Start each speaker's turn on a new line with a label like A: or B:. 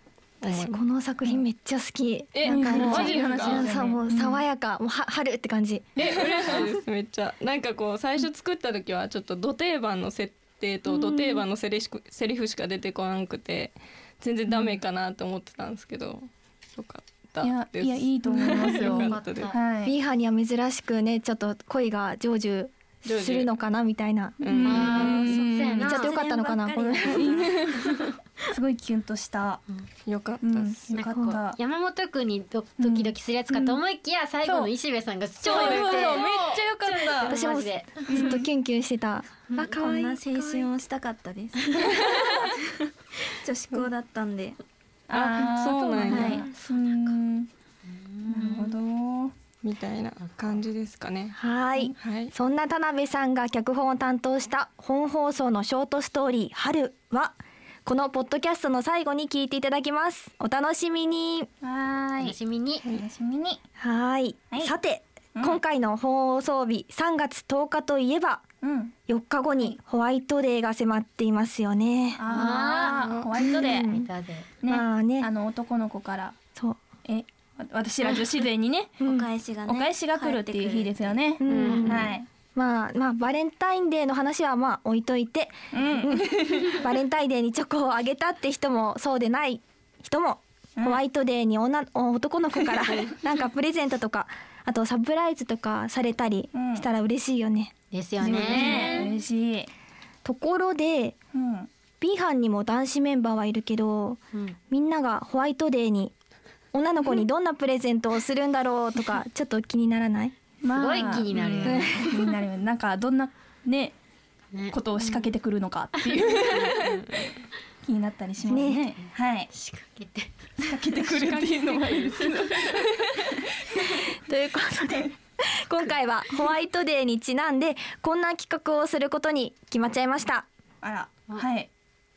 A: 私この作品めっちゃ好き
B: え
A: なんかもう
B: マジですか
A: うんそうもう爽やかもうは春って感じ
B: え嬉しいです めっちゃなんかこう最初作った時はちょっとど定番の設定とど定番のセリシセリフしか出てこなくて全然ダメかなと思ってたんですけどよかった
C: いや
B: です
C: いやいいと思い ますよ
B: よかったです
C: は
A: ビ
C: い
A: ーハーには珍しくねちょっと恋が成就するのかなみたいな
B: うん
D: あーそうや
A: 言
D: な
A: っちゃってよかったのかなこの
C: すごいキュンとした
B: よかっ
C: う
B: た
C: ん
B: です、
C: よか
E: な
C: っ
E: んかこ
C: た
E: う山本君にドドキドキするやつかと思いきや最後
C: そ
E: の
C: う
E: 石部さんが
C: そ
E: 超
C: うそう
E: 言
C: そう
E: っ
C: めってちゃよかった
A: 私も
E: マジ
A: ず
E: で
A: っとキュンキュンしてた、あ可
C: こ
A: 愛い
C: んな
A: 可
C: 青
A: 愛い
C: 春
D: をしたかったです女子校だったんで
B: あ
C: ー
B: そうなんや
C: はいうんなるほ
B: みたいな感じですかね
A: はい
B: はい
A: そんな田辺さんが脚本を担当した本放送のショートストーリー「春」はこのポッドキャストの最後に聞いていただきますお楽しみに
C: どは
E: 楽しみに
C: お楽しみに
A: はい
C: はい
A: さて、
C: うん
A: 今回の放送日3月10日といえば
C: うん
A: 4日後にホワイトデーが迫っていますよね、
C: ああホワイトデーね
E: 歌で
A: まあね
C: あの男の子から
A: そう
C: えわ私ら女子勢にね
D: お返しがね
C: お返しが来るっていう日ですよね
A: うん
C: はい
A: まあまあバレンタインデーの話はまあ置いとい て
C: うん
A: バレンタインデーにチョコをあげたって人もそうでない人も、
C: うん
A: ホワイトデーに女男の子 からなんかプレゼントとかあとサプライズとかされたり
C: うん
A: したら嬉しいよね。
E: ですよ
C: ね
E: ね
C: 嬉しい
A: ところで
C: うん
A: ビーハンにも男子メンバーはいるけど
E: うん
A: みんながホワイトデーに女の子にどんなプレゼントをするんだろうと かちょっと気にならない
E: すごい気になるよね
C: 気になるよねなんかどんなね
E: ね
C: ことを仕掛けてくるのかっていう気になったりしますね
A: ね
C: はい
E: 仕掛けて
C: 仕掛けてくるっていうのもいいですけど
A: ということで 今回はホワイトデーにちなんでこんな企画をすることに決まっちゃいました
C: あらはい